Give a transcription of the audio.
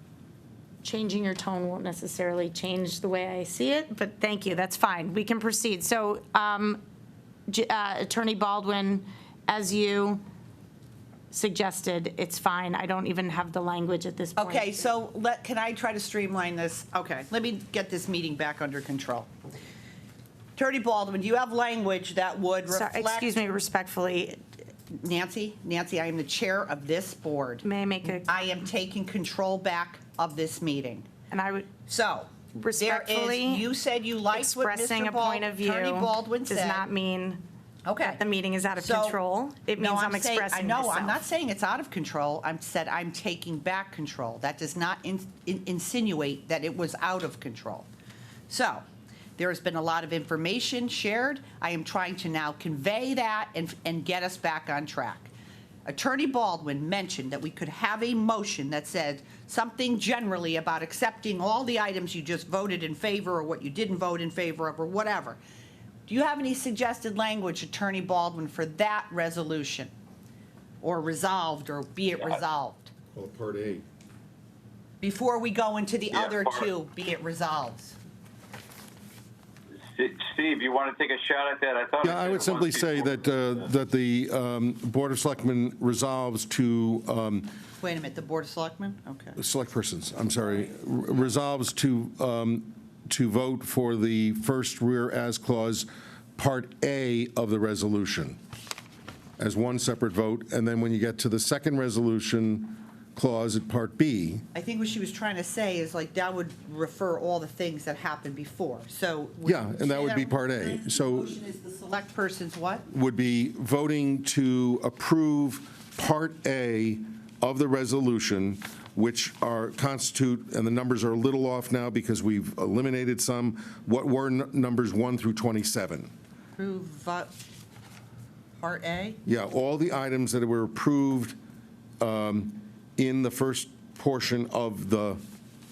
Changing your tone won't necessarily change the way I see it, but thank you, that's fine. We can proceed. So um, J- uh, Attorney Baldwin, as you suggested, it's fine. I don't even have the language at this point. Okay, so let, can I try to streamline this? Okay, let me get this meeting back under control. Attorney Baldwin, do you have language that would So, reflect? Excuse me respectfully, Nancy, Nancy, I am the chair of this board. may I make a, I am taking control back of this meeting. and I would, So, there is, Respectfully, you said you liked what expressing Mr. a Bal- point of view Attorney Baldwin does said. not mean Okay. the meeting is out of So- control. It No, means I'm saying- I expressing know, I'm not myself. saying it's out of control. I'm said I'm taking back control. That does not in- in- insinuate that it was out of control. So, there has been a lot of information shared. I am trying to now convey that and, and get us back on track. Attorney Baldwin mentioned that we could have a motion that said something generally about accepting all the items you just voted in favor or what you didn't vote in favor of or whatever. Do you have any suggested language, Attorney Baldwin, for that resolution? Or resolved, or be it resolved? Well, Part A. Before we go into the Yeah, other part- two, be it resolves. St- Steve, you want to take a shot at that? I thought. Yeah, I said would it simply once say before. that, uh, that the um, Board of Selectmen resolves to, um, Wait a minute, the Board of Selectmen? Okay. select persons, I'm sorry, re- resolves to, um, to vote for the first rear as clause, Part A of the resolution, as one separate vote, and then when you get to the second resolution clause at Part B, I think what she was trying to say is like, that would refer all the things that happened before, so. would yeah, you and that say would be Part A. So Is the select person's what? would be voting to approve Part A of the resolution, which are, constitute, and the numbers are a little off now because we've eliminated some, what were n- numbers 1 through 27. Approve, vo- Part A? Yeah, all the items that were approved um, in the first portion of the